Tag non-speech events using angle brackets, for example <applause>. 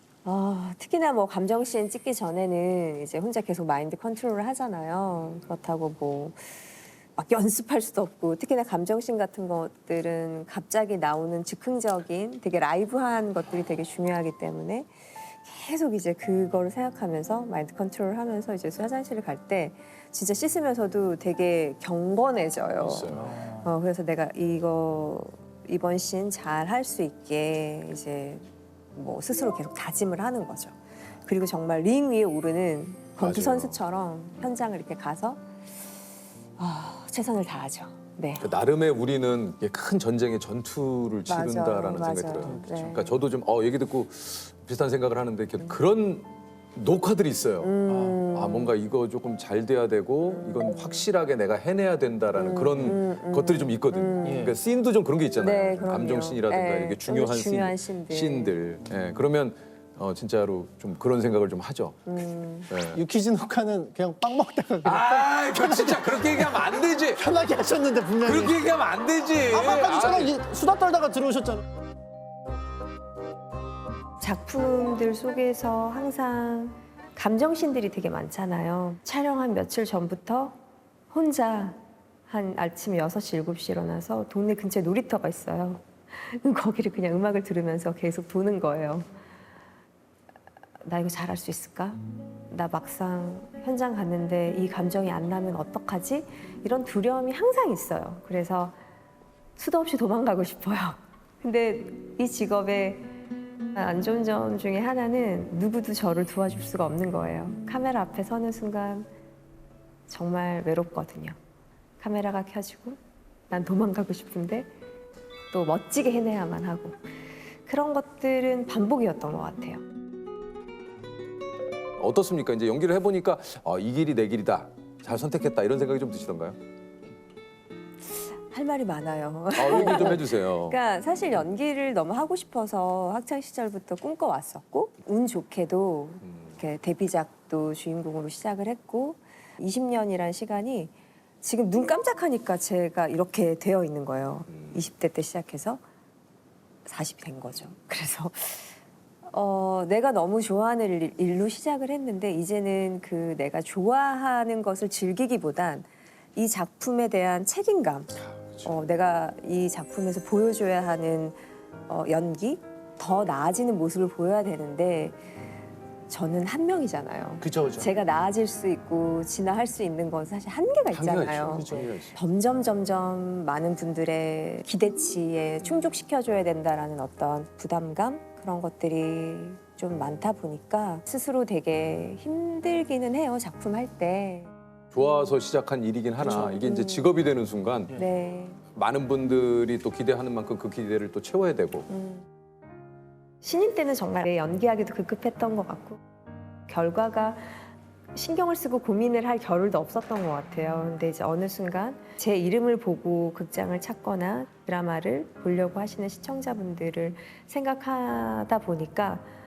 아, 특히나 뭐 감정 씬 찍기 전에는 이제 혼자 계속 마인드 컨트롤을 하잖아요. 그렇다고 뭐 막 연습할 수도 없고 특히나 감정 씬 같은 것들은 갑자기 나오는 즉흥적인 되게 라이브한 것들이 되게 중요하기 때문에 계속 이제 그거를 생각하면서 마인드 컨트롤을 하면서 이제 화장실을 갈 때 진짜 씻으면서도 되게 경건해져요. 있어요. 어, 그래서 내가 이거 이번 씬 잘 할 수 있게 이제 뭐 스스로 계속 다짐을 하는 거죠. 그리고 정말 링 위에 오르는 권투 맞아요. 선수처럼 현장을 이렇게 가서 아, 최선을 다하죠. 네. 그 나름의 우리는 이게 큰 전쟁의 전투를 맞아요. 치른다라는 맞아요. 생각이 들어요. 네. 그러니까 저도 좀 어, 얘기 듣고 비슷한 생각을 하는데 이렇게 그런 녹화들이 있어요. 음. 아 뭔가 이거 조금 잘 돼야 되고 이건 확실하게 내가 해내야 된다라는 그런 음, 음. 것들이 좀 있거든요. 음. 그러니까 씬도 좀 그런 게 있잖아요. 네, 그럼요. 감정 씬이라든가 네, 이게 좀 중요한, 중요한 씬, 씬들. 씬들. 예, 그러면 어, 진짜로 좀 그런 생각을 좀 하죠. 음. 예. 유키즈 녹화는 그냥 빵 먹다가 그냥 아, 그 진짜 그렇게 얘기하면 안 되지. 편하게 하셨는데 분명히. 그렇게 얘기하면 안 되지. 아까까지 저랑 아, 이- 수다 떨다가 들어오셨잖아. 작품들 속에서 항상 감정신들이 되게 많잖아요. 촬영 한 며칠 전부터 혼자 한 아침 6시, 7시 일어나서 동네 근처에 놀이터가 있어요. <laughs> 거기를 그냥 음악을 들으면서 계속 도는 거예요. 나 이거 잘할 수 있을까? 나 막상 현장 갔는데 이 감정이 안 나면 어떡하지? 이런 두려움이 항상 있어요. 그래서 수도 없이 도망가고 싶어요. <laughs> 근데 이 직업에 안 좋은 점 중에 하나는 누구도 저를 도와줄 수가 없는 거예요. 카메라 앞에 서는 순간 정말 외롭거든요. 카메라가 켜지고 난 도망가고 싶은데 또 멋지게 해내야만 하고 그런 것들은 반복이었던 것 같아요. 어떻습니까? 이제 연기를 해보니까 어, 이 길이 내 길이다. 잘 선택했다 이런 생각이 좀 드시던가요? 할 말이 많아요. 아, 얘기 좀 해주세요. <laughs> 그러니까 사실 연기를 너무 하고 싶어서 학창 시절부터 꿈꿔왔었고 운 좋게도 음, 이렇게 데뷔작도 주인공으로 시작을 했고 20년이란 시간이 지금 눈 깜짝하니까 제가 이렇게 되어 있는 거예요. 음. 20대 때 시작해서 40이 된 거죠. 그래서 어, 내가 너무 좋아하는 일- 일로 시작을 했는데 이제는 그 내가 좋아하는 것을 즐기기보단 이 작품에 대한 책임감, 어, 내가 이 작품에서 보여줘야 하는 어, 연기, 더 나아지는 모습을 보여야 되는데 저는 한 명이잖아요. 그죠, 그죠. 제가 나아질 수 있고 진화할 수 있는 건 사실 한계가 있잖아요. 점점 점점 많은 분들의 기대치에 충족시켜줘야 된다라는 어떤 부담감 그런 것들이 좀 많다 보니까 스스로 되게 힘들기는 해요 작품 할 때. 좋아서 시작한 일이긴 하나 그쵸. 이게 이제 음. 직업이 되는 순간 네. 많은 분들이 또 기대하는 만큼 그 기대를 또 채워야 되고 음. 신인 때는 정말 연기하기도 급급했던 것 같고 결과가 신경을 쓰고 고민을 할 겨를도 없었던 것 같아요. 근데 이제 어느 순간 제 이름을 보고 극장을 찾거나 드라마를 보려고 하시는 시청자분들을 생각하다 보니까